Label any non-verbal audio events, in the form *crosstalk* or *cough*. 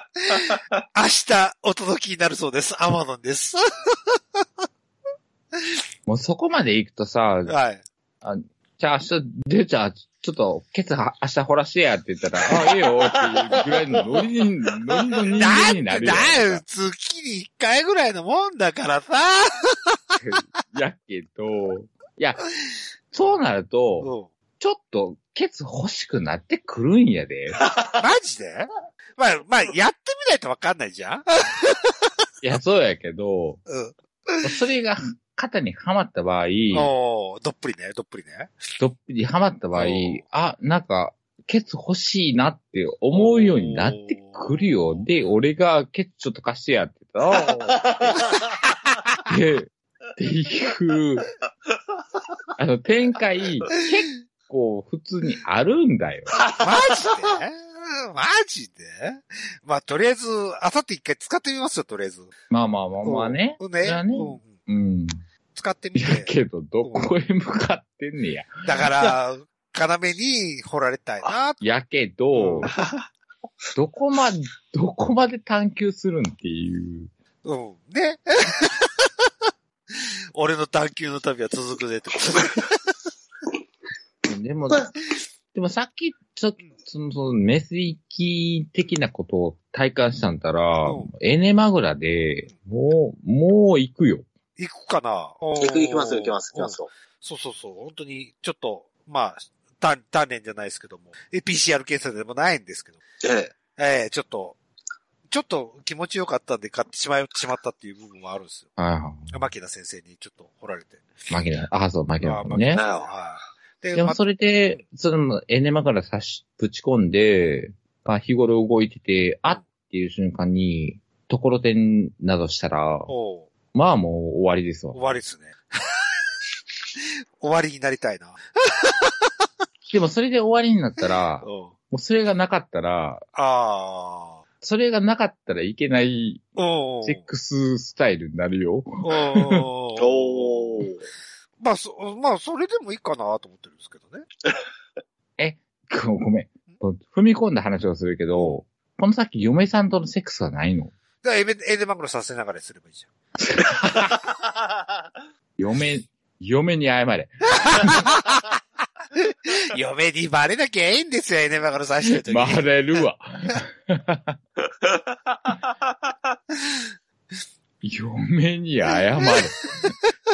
日、お届けになるそうです。アマゾンです。もうそこまで行くとさ、はい。じゃあ明日、で、じゃあ、ちょっと、ケツは明日掘らしてやって言ったら、あ、ええよっていうぐらいのノリに、ノリの人だ間っにて、なだるよ。よ、月に1回ぐらいのもんだからさ。やけど、いや、そうなるうと、ん。ちょっと、ケツ欲しくなってくるんやで。マジでまあ、まあ、やってみないとわかんないじゃん *laughs* いや、そうやけど、うん。それが肩にはまった場合、おーどっぷりね、どっぷりね。どっぷりはまった場合おー、あ、なんか、ケツ欲しいなって思うようになってくるよ。で、俺がケツちょっと貸してやってた *laughs* で、っていう、あの、展開、結構普通にあるんだよ。マジでマジでまあ、とりあえず、あさって一回使ってみますよ、とりあえず。まあまあまあまあね。うんじゃあねね。うんうん。使ってみいやて。けど、どこへ向かってんねや。だから、要に掘られたいな。やけど、どこま、どこまで探求するんっていう。うん。ね。俺の探求の旅は続くぜってことねでもまあ、でもさっき、ちょっと、その、その、メス行き的なことを体感したんだら、うんエネマグラで、もう、もう行くよ。行くかな行く、行きますよ、行きます、行きますうんよ。そうそうそう。本当に、ちょっと、まあ、鍛鍛錬じゃないですけども、え PCR 検査でもないんですけど、ええ。ええちょっと、ちょっと気持ちよかったんで買ってしまい、しまったっていう部分もあるんですよ。はいは牧田先生にちょっと掘られて。い。負けない。ああ、そう、負けあないあ、ね。田はい。で、でもまそれで、その、エネマから差し、ぶち込んで、まあ日頃動いてて、あっていう瞬間に、ところてんなどしたら、おうまあもう終わりですわ終。わりですね。 *laughs* 終わりになりたいな。でもそれで終わりになったら、うん。もうそれがなかったら、ああ。それがなかったらいけないおうおうセックススタイルになるよ。お *laughs* うおうおー。まあ、そ、まあ、それでもいいかなと思ってるんですけどね。ごめん。踏み込んだ話をするけど、この先嫁さんとのセックスはないのだからエベエデマグロさせながらにすればいいじゃん。嫁、嫁に謝 *laughs* れ。嫁にバレなきゃいいんですよ、エネマガロさんしてるとき。バレる *laughs* わ。 *laughs* 嫁に謝れ。